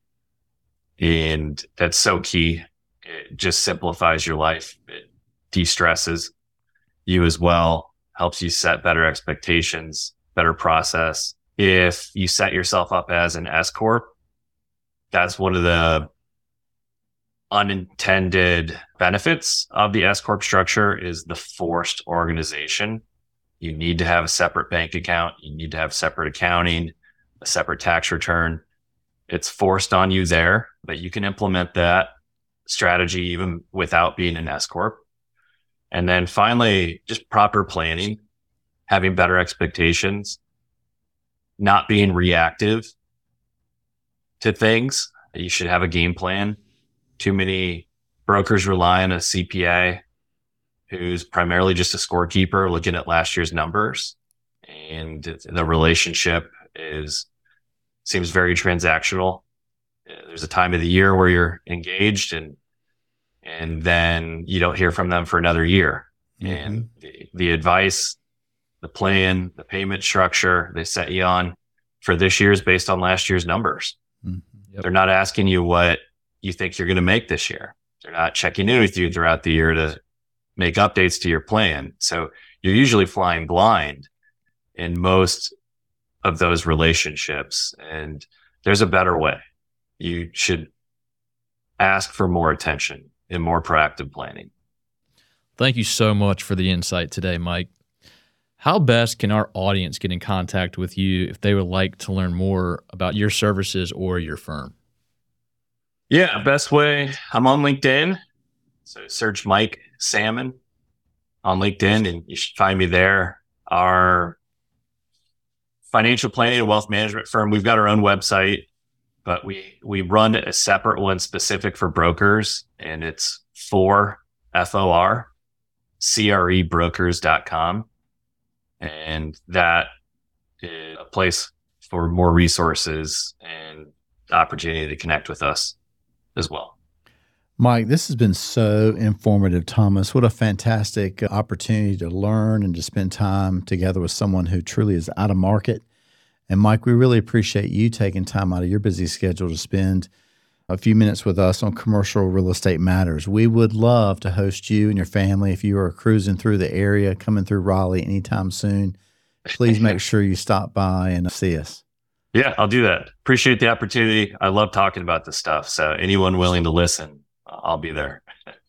And that's so key. It just simplifies your life. It de-stresses you as well, helps you set better expectations, better process. If you set yourself up as an S corp, that's one of the unintended benefits of the S corp structure is the forced organization. You need to have a separate bank account. You need to have separate accounting, a separate tax return. It's forced on you there, but you can implement that strategy even without being an S corp. And then finally, just proper planning, having better expectations, not being reactive to things. You should have a game plan. Too many brokers rely on a CPA who's primarily just a scorekeeper looking at last year's numbers. And the relationship is seems very transactional. There's a time of the year where you're engaged and and then you don't hear from them for another year. And the, the advice, the plan, the payment structure they set you on for this year is based on last year's numbers. Mhm. Yep. They're not asking you what you think you're going to make this year. They're not checking in with you throughout the year to make updates to your plan. So you're usually flying blind in most of those relationships. And there's a better way. You should ask for more attention and more proactive planning. Thank you so much for the insight today, Mike. How best can our audience get in contact with you if they would like to learn more about your services or your firm? Yeah, best way. I'm on LinkedIn. So search Mike Salmon on LinkedIn and you should find me there. Our financial planning and wealth management firm, we've got our own website, but we we run a separate one specific for brokers and it's for F O R CREbrokers.com. And that is a place for more resources and opportunity to connect with us. as well. Mike, this has been so informative, Thomas. What a fantastic opportunity to learn and to spend time together with someone who truly is out of market. And Mike, we really appreciate you taking time out of your busy schedule to spend a few minutes with us on commercial real estate matters. We would love to host you and your family if you are cruising through the area, coming through Raleigh anytime soon. Please make sure you stop by and uh, see us. Yeah, I'll do that. Appreciate the opportunity. I love talking about this stuff. So, anyone willing to listen, I'll be there.